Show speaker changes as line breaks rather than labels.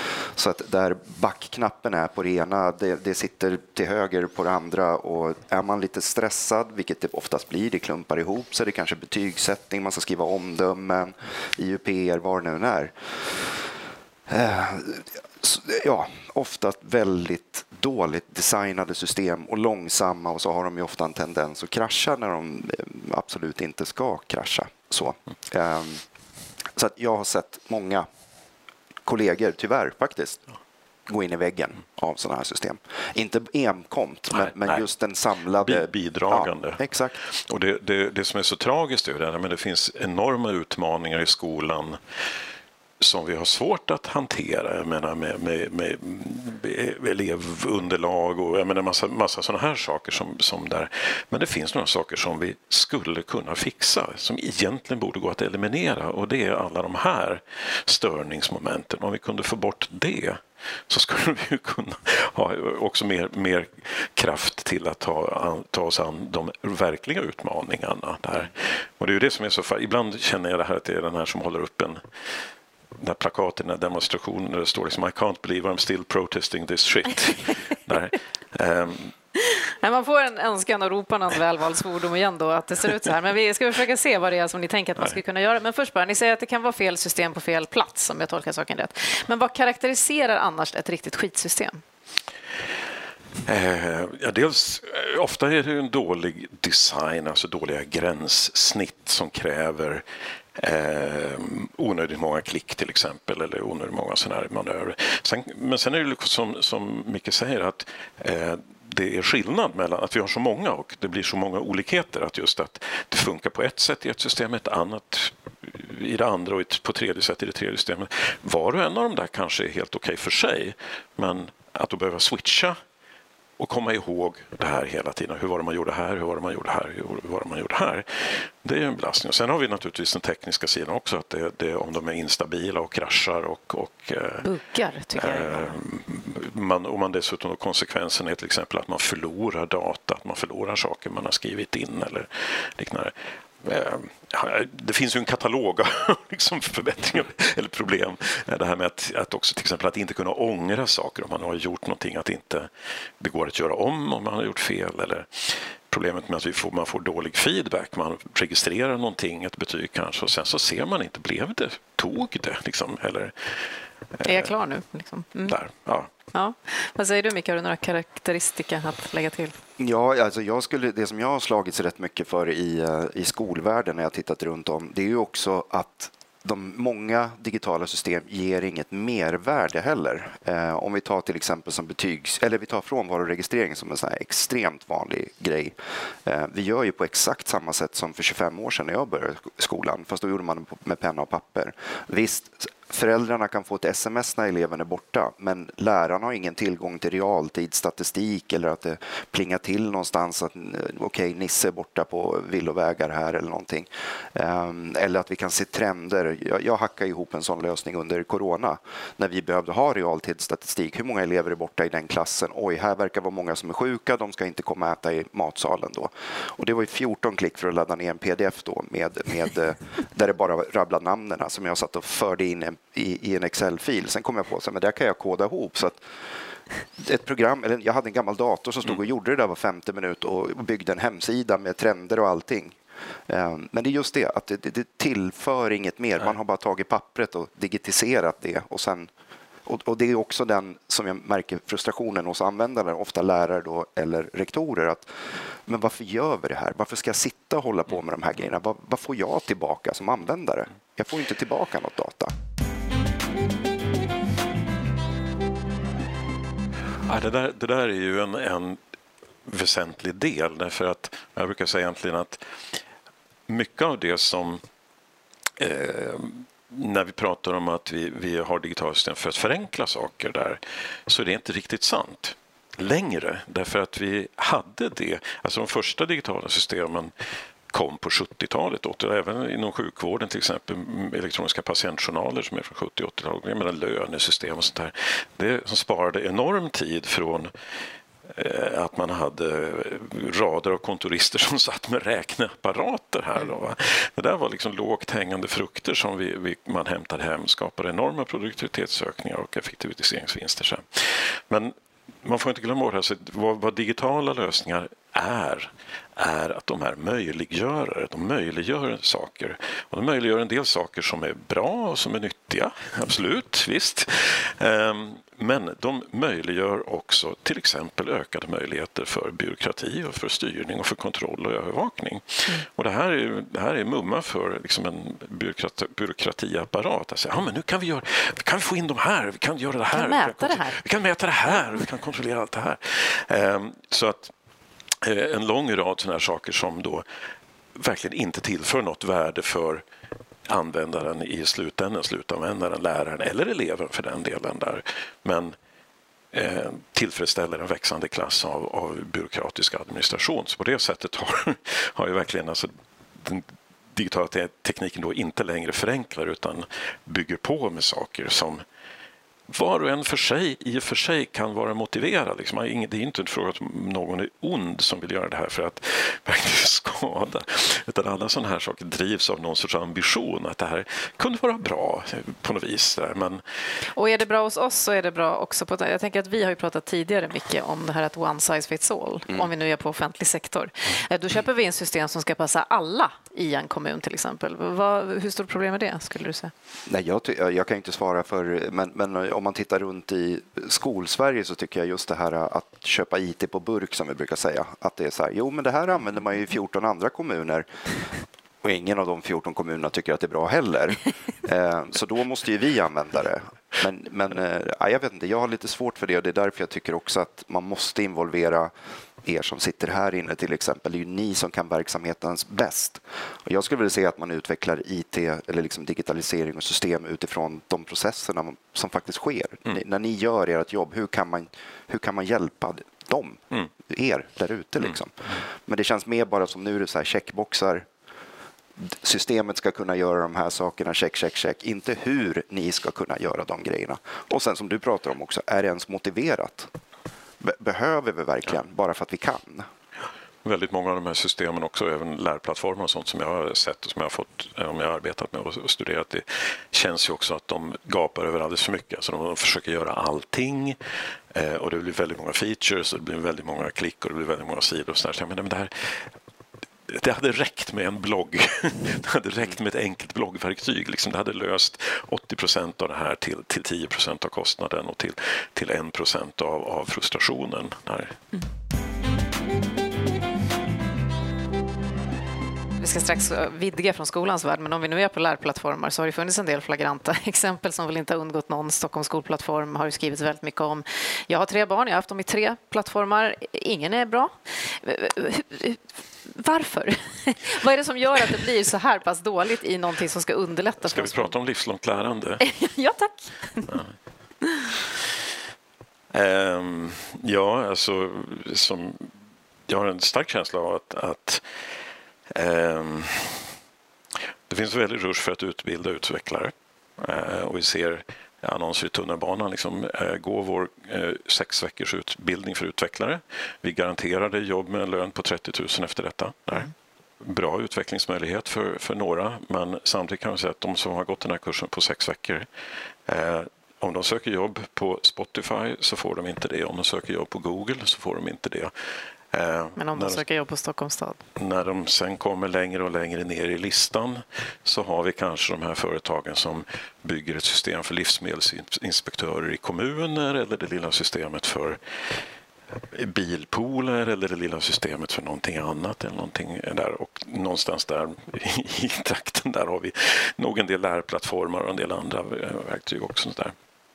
Så att där backknappen är på det ena, det, det sitter till höger på det andra och är man lite stressad, vilket det oftast blir, det klumpar ihop så det kanske betygssättning, man ska skriva omdömen, IUPR, vad det nu är. Eh, ja, ofta väldigt dåligt designade system och långsamma och så har de ju ofta en tendens att krascha när de eh, absolut inte ska krascha. Så, um, så att jag har sett många kollegor, tyvärr faktiskt, gå in i väggen av sådana här system. Inte enkomt, men, men just den samlade...
Bidragande.
Ja, exakt.
Och det, det, det, som är så tragiskt är det, men det finns enorma utmaningar i skolan som vi har svårt att hantera. Jag menar med, med, med, elevunderlag och jag menar massa, massa sådana här saker. Som, som där. Men det finns några saker som vi skulle kunna fixa som egentligen borde gå att eliminera och det är alla de här störningsmomenten. Om vi kunde få bort det så skulle vi kunna ha också mer, mer kraft till att ta, ta oss an de verkliga utmaningarna. Där. Och det är ju det som är så Ibland känner jag det här att det är den här som håller upp en där plakaten, den demonstrationen där det står liksom I can't believe I'm still protesting this shit. där. Um,
man får en önskan och ropa någon välvalsfordom igen då, att det ser ut så här. Men vi ska försöka se vad det är som ni tänker att man skulle kunna göra. Men först bara, ni säger att det kan vara fel system på fel plats, om jag tolkar saken rätt. Men vad karaktäriserar annars ett riktigt skitsystem?
Eh, ja, dels, eh, ofta är det en dålig design, alltså dåliga gränssnitt som kräver eh, onödigt många klick till exempel eller onödigt många sådana här manövrer. Sen, men sen är det liksom som, som Micke säger att eh, det är skillnad mellan att vi har så många och det blir så många olikheter. Att just att det funkar på ett sätt i ett system, ett annat i det andra och på tredje sätt i det tredje systemet. Var och en av dem där kanske är helt okej okay för sig, men att då behöva switcha och komma ihåg det här hela tiden. Hur var det man gjorde här? Hur var det man gjorde här? Hur var det man gjorde här? Det är en belastning. Och sen har vi naturligtvis den tekniska sidan också, att det, det, om de är instabila och kraschar och... och
eh, Buggar, tycker jag. Eh,
man, och man dessutom då konsekvensen är till exempel att man förlorar data, att man förlorar saker man har skrivit in eller liknande. Eh, det finns ju en katalog av liksom förbättringar eller problem. Eh, det här med att, att också till exempel att inte kunna ångra saker om man har gjort någonting, att inte det går att göra om om man har gjort fel. Eller problemet med att vi får, man får dålig feedback. Man registrerar någonting, ett betyg kanske, och sen så ser man inte, blev det, tog det? Liksom, eller,
är jag klar nu? Liksom?
Mm. Där, ja.
Ja. Vad säger du, Micke? Har du några karaktäristika att lägga till?
Ja, alltså jag skulle, det som jag har slagits rätt mycket för i, eh, i skolvärlden när jag tittat runt om, det är ju också att de många digitala system ger inget mervärde heller. Eh, om vi tar till exempel som betygs, eller vi tar frånvaroregistrering som en sån extremt vanlig grej. Eh, vi gör ju på exakt samma sätt som för 25 år sedan när jag började skolan, fast då gjorde man det med penna och papper. Visst, Föräldrarna kan få ett sms när eleven är borta men lärarna har ingen tillgång till realtidsstatistik eller att det plingar till någonstans att eh, okej, okay, Nisse är borta på villovägar här eller någonting. Ehm, eller att vi kan se trender. Jag, jag hackade ihop en sån lösning under corona när vi behövde ha realtidsstatistik. Hur många elever är borta i den klassen? Oj, här verkar vara många som är sjuka. De ska inte komma och äta i matsalen då. Och det var 14 klick för att ladda ner en pdf då med, med, eh, där det bara rabblade namnen som jag satt och förde in en i, i en Excel-fil. Sen kom jag på att där kan jag koda ihop. Så att ett program, eller jag hade en gammal dator som stod och mm. gjorde det där var femte minut och byggde en hemsida med trender och allting. Ehm, men det är just det, att det, det tillför inget mer. Man har bara tagit pappret och digitiserat det och sen och, och, det är också den som jag märker frustrationen hos användare, ofta lärare då, eller rektorer. Att, men varför gör vi det här? Varför ska jag sitta och hålla på med de här grejerna? Vad, vad får jag tillbaka som användare? Jag får inte tillbaka något data.
Ja, det, där, det där är ju en, en väsentlig del därför att jag brukar säga egentligen att mycket av det som eh, när vi pratar om att vi, vi har digitala system för att förenkla saker där så är det inte riktigt sant längre därför att vi hade det. Alltså de första digitala systemen kom på 70-talet. Även inom sjukvården till exempel elektroniska patientjournaler som är från 70 80-talet. lönesystem och sånt där. Det som sparade enorm tid från eh, att man hade rader av kontorister som satt med räkneapparater här. Då, Det där var liksom lågt hängande frukter som vi, vi, man hämtade hem, skapade enorma produktivitetsökningar och effektiviseringsvinster sen. Men man får inte glömma bort alltså, vad, vad digitala lösningar är är att de är möjliggörare. De möjliggör saker. Och de möjliggör en del saker som är bra och som är nyttiga. Absolut, visst. Ehm, men de möjliggör också till exempel ökade möjligheter för byråkrati och för styrning och för kontroll och övervakning. Mm. Och det här är, det här är mumma för liksom en byråkrati, byråkratiapparat. Alltså, ja, men nu kan vi, göra, kan vi få in de här, vi kan göra det här.
Vi kan mäta det här.
Vi kan mäta det här, vi kan kontrollera allt det här. Ehm, så att Eh, en lång rad sådana här saker som då verkligen inte tillför något värde för användaren i slutändan, slutanvändaren, läraren eller eleven för den delen. där. Men eh, tillfredsställer en växande klass av, av byråkratisk administration. Så på det sättet har, har ju verkligen alltså, den digitala tekniken då inte längre förenklar utan bygger på med saker som var och en för sig i och för sig kan vara motiverad. Liksom. Det är inte en fråga om någon är ond som vill göra det här för att skada. Utan alla sådana här saker drivs av någon sorts ambition att det här kunde vara bra på något vis. Men...
Och är det bra hos oss så är det bra också på... Jag tänker att vi har ju pratat tidigare mycket om det här att one size fits all, mm. om vi nu är på offentlig sektor. Mm. Då köper vi in system som ska passa alla i en kommun till exempel. Vad, hur stort problem är det, skulle du säga?
Nej, jag, jag kan inte svara för, men, men om man tittar runt i skolsverige så tycker jag just det här att köpa IT på burk som vi brukar säga, att det är så här, jo men det här använder man ju i 14 andra kommuner och ingen av de 14 kommunerna tycker att det är bra heller. Eh, så då måste ju vi använda det. Men, men eh, jag vet inte, jag har lite svårt för det och det är därför jag tycker också att man måste involvera er som sitter här inne till exempel, det är ju ni som kan verksamheten bäst. Och jag skulle vilja se att man utvecklar IT eller liksom digitalisering och system utifrån de processerna som faktiskt sker. Mm. När ni gör ert jobb, hur kan man, hur kan man hjälpa dem, mm. er där ute? Mm. Liksom? Mm. Men det känns mer bara som nu är det så här checkboxar. Systemet ska kunna göra de här sakerna, check, check, check. Inte hur ni ska kunna göra de grejerna. Och sen som du pratar om också, är det ens motiverat? Behöver vi verkligen bara för att vi kan.
Väldigt många av de här systemen också, även lärplattformar och sånt som jag har sett och som jag har fått, eh, om jag har arbetat med och studerat, det känns ju också att de gapar över alldeles för mycket. Alltså de försöker göra allting eh, och det blir väldigt många features och det blir väldigt många klick och det blir väldigt många sidor. Och så där. Så jag menar, men det här, det hade räckt med en blogg. Det hade räckt med ett enkelt bloggverktyg. Liksom det hade löst 80 procent av det här till, till 10 procent av kostnaden och till, till 1 procent av, av frustrationen. Här. Mm.
Vi ska strax eh, vidga från skolans värld, men om vi nu är på lärplattformar så har det funnits en del flagranta exempel som väl inte har undgått någon. Stockholms skolplattform har det skrivits väldigt mycket om. Jag har tre barn, jag har haft dem i tre plattformar. Ingen är bra. Eh, eh, varför? Vad är det som gör att det blir så här pass dåligt i någonting som ska underlätta?
Ska vi prata om livslångt lärande?
ja, tack.
Ja. Um, ja, alltså som jag har en stark känsla av att, att um, det finns en väldig rush för att utbilda utvecklare uh, och vi ser annonser i tunnelbanan. Liksom, eh, gå vår eh, sex veckors utbildning för utvecklare. Vi garanterar dig jobb med en lön på 30 000 efter detta. Mm. Bra utvecklingsmöjlighet för, för några men samtidigt kan vi säga att de som har gått den här kursen på sex veckor eh, om de söker jobb på Spotify så får de inte det. Om de söker jobb på Google så får de inte det.
Eh, Men om de söker jobb på Stockholms stad?
När de sen kommer längre och längre ner i listan så har vi kanske de här företagen som bygger ett system för livsmedelsinspektörer i kommuner eller det lilla systemet för bilpooler eller det lilla systemet för någonting annat. Eller någonting där. Och någonstans där i trakten där har vi nog en del lärplattformar och en del andra verktyg också. Där.